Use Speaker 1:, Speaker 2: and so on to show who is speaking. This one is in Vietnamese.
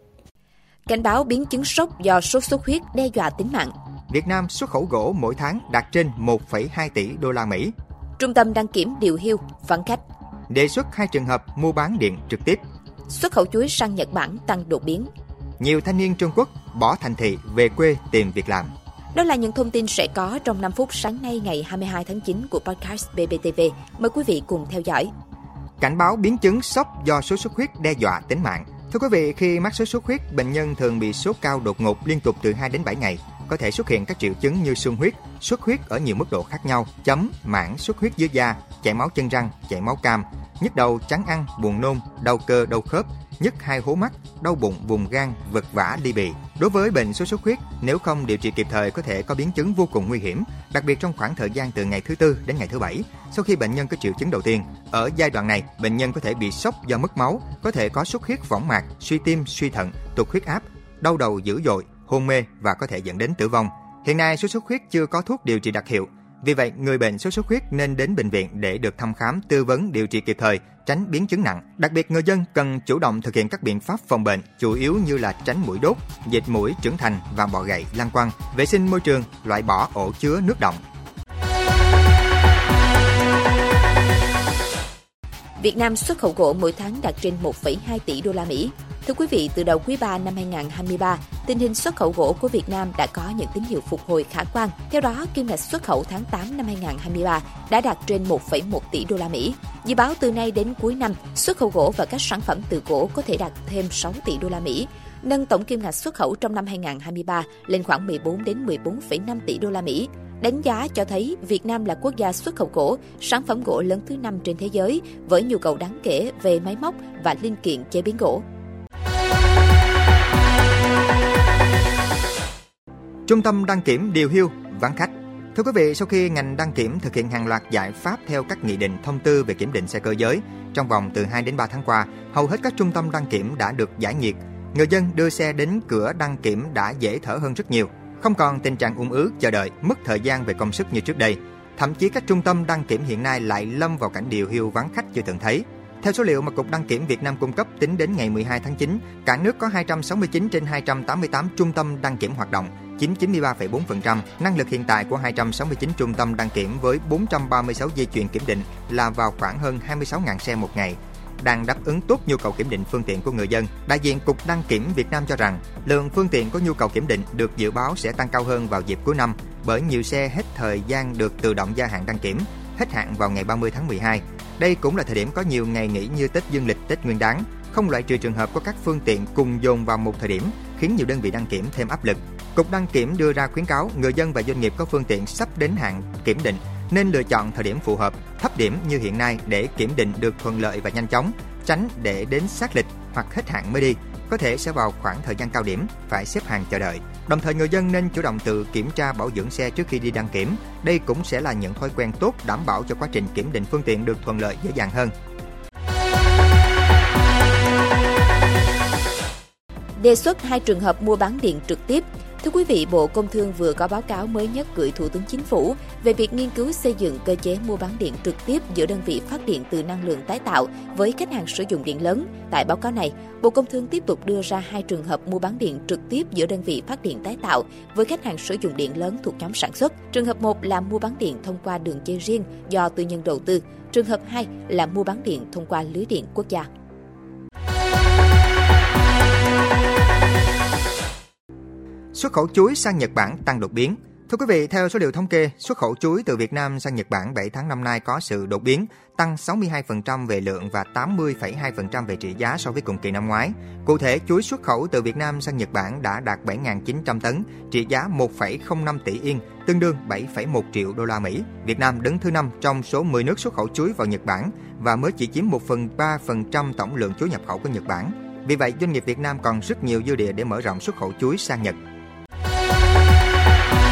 Speaker 1: Cảnh báo biến chứng sốc do sốt xuất huyết đe dọa tính mạng.
Speaker 2: Việt Nam xuất khẩu gỗ mỗi tháng đạt trên 1,2 tỷ đô la Mỹ.
Speaker 1: Trung tâm đăng kiểm điều hưu, vắng khách.
Speaker 2: Đề xuất hai trường hợp mua bán điện trực tiếp.
Speaker 1: Xuất khẩu chuối sang Nhật Bản tăng đột biến.
Speaker 2: Nhiều thanh niên Trung Quốc bỏ thành thị về quê tìm việc làm.
Speaker 1: Đó là những thông tin sẽ có trong 5 phút sáng nay ngày 22 tháng 9 của podcast BBTV. Mời quý vị cùng theo dõi.
Speaker 2: Cảnh báo biến chứng sốc do sốt xuất huyết đe dọa tính mạng. Thưa quý vị, khi mắc sốt xuất huyết, bệnh nhân thường bị sốt cao đột ngột liên tục từ 2 đến 7 ngày. Có thể xuất hiện các triệu chứng như sương huyết, xuất huyết ở nhiều mức độ khác nhau, chấm, mảng, xuất huyết dưới da, chảy máu chân răng, chảy máu cam, nhức đầu, chán ăn, buồn nôn, đau cơ, đau khớp, nhức hai hố mắt, đau bụng, vùng gan, vật vã, ly bì. Đối với bệnh sốt xuất huyết, nếu không điều trị kịp thời có thể có biến chứng vô cùng nguy hiểm, đặc biệt trong khoảng thời gian từ ngày thứ tư đến ngày thứ bảy sau khi bệnh nhân có triệu chứng đầu tiên. Ở giai đoạn này, bệnh nhân có thể bị sốc do mất máu, có thể có xuất huyết võng mạc, suy tim, suy thận, tụt huyết áp, đau đầu dữ dội, hôn mê và có thể dẫn đến tử vong. Hiện nay sốt xuất huyết chưa có thuốc điều trị đặc hiệu, vì vậy, người bệnh sốt xuất huyết nên đến bệnh viện để được thăm khám, tư vấn, điều trị kịp thời, tránh biến chứng nặng. Đặc biệt, người dân cần chủ động thực hiện các biện pháp phòng bệnh, chủ yếu như là tránh mũi đốt, dịch mũi trưởng thành và bọ gậy, lăng quăng, vệ sinh môi trường, loại bỏ ổ chứa nước động.
Speaker 1: Việt Nam xuất khẩu gỗ mỗi tháng đạt trên 1,2 tỷ đô la Mỹ. Thưa quý vị, từ đầu quý 3 năm 2023, tình hình xuất khẩu gỗ của Việt Nam đã có những tín hiệu phục hồi khả quan. Theo đó, kim ngạch xuất khẩu tháng 8 năm 2023 đã đạt trên 1,1 tỷ đô la Mỹ. Dự báo từ nay đến cuối năm, xuất khẩu gỗ và các sản phẩm từ gỗ có thể đạt thêm 6 tỷ đô la Mỹ, nâng tổng kim ngạch xuất khẩu trong năm 2023 lên khoảng 14 đến 14,5 tỷ đô la Mỹ. Đánh giá cho thấy Việt Nam là quốc gia xuất khẩu gỗ, sản phẩm gỗ lớn thứ năm trên thế giới với nhu cầu đáng kể về máy móc và linh kiện chế biến gỗ.
Speaker 2: Trung tâm đăng kiểm điều hưu vắng khách. Thưa quý vị, sau khi ngành đăng kiểm thực hiện hàng loạt giải pháp theo các nghị định thông tư về kiểm định xe cơ giới, trong vòng từ 2 đến 3 tháng qua, hầu hết các trung tâm đăng kiểm đã được giải nhiệt. Người dân đưa xe đến cửa đăng kiểm đã dễ thở hơn rất nhiều, không còn tình trạng ùn ứ chờ đợi, mất thời gian về công sức như trước đây. Thậm chí các trung tâm đăng kiểm hiện nay lại lâm vào cảnh điều hưu vắng khách chưa từng thấy. Theo số liệu mà Cục Đăng kiểm Việt Nam cung cấp tính đến ngày 12 tháng 9, cả nước có 269 trên 288 trung tâm đăng kiểm hoạt động, chiếm 93,4%. Năng lực hiện tại của 269 trung tâm đăng kiểm với 436 dây chuyền kiểm định là vào khoảng hơn 26.000 xe một ngày, đang đáp ứng tốt nhu cầu kiểm định phương tiện của người dân. Đại diện Cục Đăng kiểm Việt Nam cho rằng, lượng phương tiện có nhu cầu kiểm định được dự báo sẽ tăng cao hơn vào dịp cuối năm bởi nhiều xe hết thời gian được tự động gia hạn đăng kiểm, hết hạn vào ngày 30 tháng 12. Đây cũng là thời điểm có nhiều ngày nghỉ như Tết Dương lịch, Tết Nguyên đán, không loại trừ trường hợp có các phương tiện cùng dồn vào một thời điểm, khiến nhiều đơn vị đăng kiểm thêm áp lực. Cục đăng kiểm đưa ra khuyến cáo người dân và doanh nghiệp có phương tiện sắp đến hạn kiểm định nên lựa chọn thời điểm phù hợp, thấp điểm như hiện nay để kiểm định được thuận lợi và nhanh chóng, tránh để đến sát lịch hoặc hết hạn mới đi, có thể sẽ vào khoảng thời gian cao điểm, phải xếp hàng chờ đợi. Đồng thời người dân nên chủ động tự kiểm tra bảo dưỡng xe trước khi đi đăng kiểm. Đây cũng sẽ là những thói quen tốt đảm bảo cho quá trình kiểm định phương tiện được thuận lợi, dễ dàng hơn.
Speaker 1: Đề xuất hai trường hợp mua bán điện trực tiếp Thưa quý vị, Bộ Công Thương vừa có báo cáo mới nhất gửi Thủ tướng Chính phủ về việc nghiên cứu xây dựng cơ chế mua bán điện trực tiếp giữa đơn vị phát điện từ năng lượng tái tạo với khách hàng sử dụng điện lớn. Tại báo cáo này, Bộ Công Thương tiếp tục đưa ra hai trường hợp mua bán điện trực tiếp giữa đơn vị phát điện tái tạo với khách hàng sử dụng điện lớn thuộc nhóm sản xuất. Trường hợp 1 là mua bán điện thông qua đường dây riêng do tư nhân đầu tư. Trường hợp 2 là mua bán điện thông qua lưới điện quốc gia.
Speaker 2: Xuất khẩu chuối sang Nhật Bản tăng đột biến. Thưa quý vị, theo số liệu thống kê, xuất khẩu chuối từ Việt Nam sang Nhật Bản 7 tháng năm nay có sự đột biến, tăng 62% về lượng và 80,2% về trị giá so với cùng kỳ năm ngoái. Cụ thể, chuối xuất khẩu từ Việt Nam sang Nhật Bản đã đạt 7.900 tấn, trị giá 1,05 tỷ yên, tương đương 7,1 triệu đô la Mỹ. Việt Nam đứng thứ năm trong số 10 nước xuất khẩu chuối vào Nhật Bản và mới chỉ chiếm 1 phần 3% tổng lượng chuối nhập khẩu của Nhật Bản. Vì vậy, doanh nghiệp Việt Nam còn rất nhiều dư địa để mở rộng xuất khẩu chuối sang Nhật.